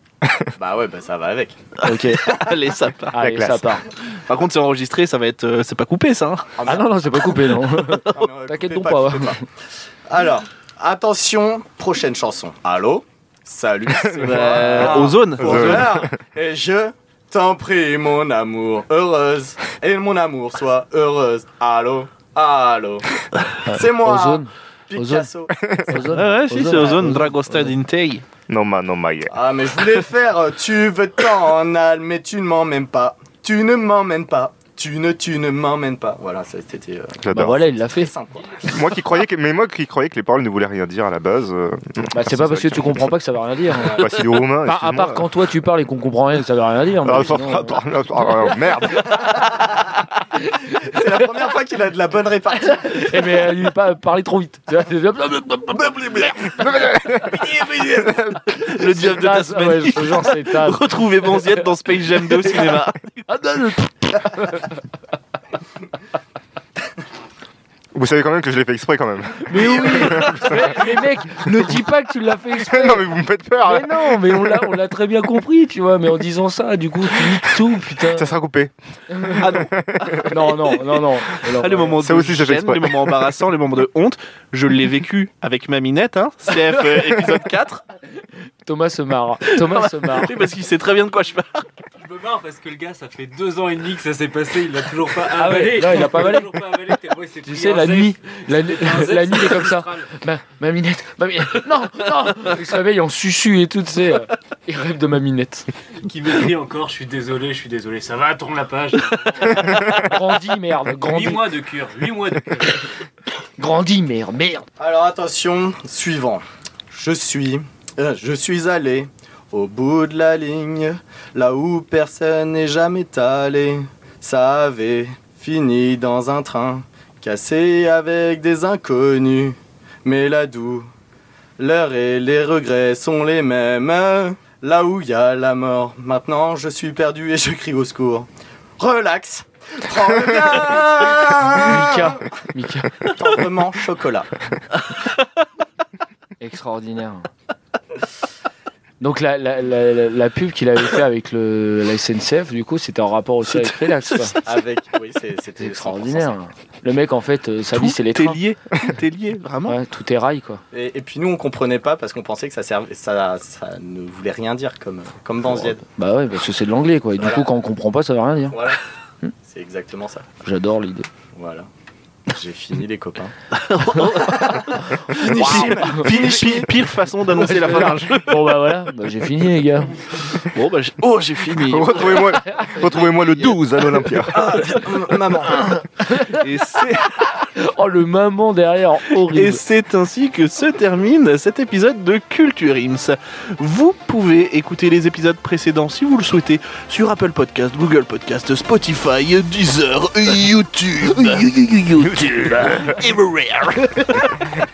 Bah ouais, bah ça va avec. Ok. Allez, ça part. Allez, ça classe. part. Par contre, c'est enregistré, ça va être. euh, c'est pas coupé, ça. hein. Ah non, non, c'est pas coupé, non. Non, mais, euh, T'inquiète coupez donc pas. coupez Alors, attention, prochaine chanson. Allô Salut. c'est moi. Euh, Ozone. Ozone. Bonsoir. Et je t'en prie, mon amour, heureuse. Et mon amour, sois heureuse. Allô, allô. C'est moi, Ozone. Picasso. Ozone. Ouais, ouais, si, c'est Ozone, Ozone. Dragosta Ozone. Dintei. non, ma, non, ma, yeah. Ah, mais je voulais faire euh, Tu veux t'en aller, mais tu ne m'emmènes pas. Tu ne m'emmènes pas. Tu ne, tu ne m'emmènes pas. Voilà, ça, c'était euh, Bah J'adore. voilà, il l'a très Ah, fait. simple. quoi. moi qui croyais que, mais moi qui croyais que les paroles ne voulaient rien dire à la base. euh, Bah, c'est pas parce que tu comprends pas que ça veut rien dire. bah, c'est du roumain. Enfin, à excuse-moi. part quand toi tu parles et qu'on comprend rien, ça veut rien dire. mais Ah, sinon, ah, euh, ah, ah, ah, merde. C'est la première fois qu'il a de la bonne répartie. eh, mais elle lui pas parler trop vite. Le diable de Ah, Tasmanie. ouais, je te jure, c'est ta. Retrouvez Bonziette dans Space Jam 2 au cinéma. Ah, non, non. Vous savez quand même que je l'ai fait exprès quand même. Mais oui Mais mec, ne dis pas que tu l'as fait exprès Non mais vous me faites peur hein. Mais non, mais on l'a- on l'a très bien compris, tu vois, mais en disant ça, du coup, tu niques tout, putain Ça sera coupé. Ah non. Non, non, non, non Alors, Ah, les moments Ça de aussi, j'ai fait gêne, exprès. les moments embarrassants, les moments de honte, je l'ai vécu avec ma minette, hein, CF euh, épisode 4. euh, Thomas se marre, Thomas se marre Oui, parce qu'il sait très bien de quoi je parle. Je me marre parce que le gars, ça fait deux ans et demi que ça s'est passé, il l'a toujours pas Ah ouais, avalé. non, il l'a pas avalé. toujours pas avalé, tellement il s'est Tu pris sais, un la zeste. nuit, la, Il s'est pris un la zeste nuit, il est comme ça magistral. Ma, ma minette, ma minette, non, non Il se réveille en susu et tout, tu sais, euh, il rêve de ma minette Qui m'écrit encore, je suis désolé, je suis désolé, ça va, tourne la page. Grandis, merde, 8 grandis, mois de cure, 8 mois de cure. grandis, merde, merde Alors attention, suivant. Je suis, euh, je suis allé au bout de la ligne, là où personne n'est jamais allé. Ça avait fini dans un train, cassé avec des inconnus. Mais là d'où l'heure et les regrets sont les mêmes, là où il y a la mort. Maintenant je suis perdu et je crie au secours. Relax, prends le bien, Ah. Mika, Mika, tendrement chocolat. extraordinaire donc la, la, la, la- la pub qu'il avait fait avec le, la SNCF, du coup, c'était en rapport aussi avec Relax. quoi. Avec, oui, c'est- c'était C'est extraordinaire. Le mec, en fait, euh, sa Tout vie, c'est les est trains. lié, tout est lié, vraiment. Ouais, tout est rail, quoi. 100%. Et, et puis nous, on comprenait pas parce qu'on pensait que ça, servait, ça, ça ne voulait rien dire comme, comme dans Z. Bah ouais, parce que c'est de l'anglais, quoi. Et du Voilà. coup, quand on comprend pas, ça veut rien dire. Voilà. C'est exactement ça. J'adore l'idée. Voilà. J'ai fini les copains. Pire, pire- pire façon d'annoncer la fin d'un jeu. Bon bah voilà, Bah, j'ai fini, les gars. Bon, bah, j'ai- oh, j'ai fini. Ah, Retrouvez-moi retrouvez le 12 à l'Olympia. euh, Maman. Et c'est. Oh, le maman derrière, Et horrible. c'est ainsi que se termine cet épisode de Culture Ims. Vous pouvez écouter les épisodes précédents si vous le souhaitez sur Apple Podcast, Google Podcast, Spotify, Deezer, YouTube. YouTube. Everywhere.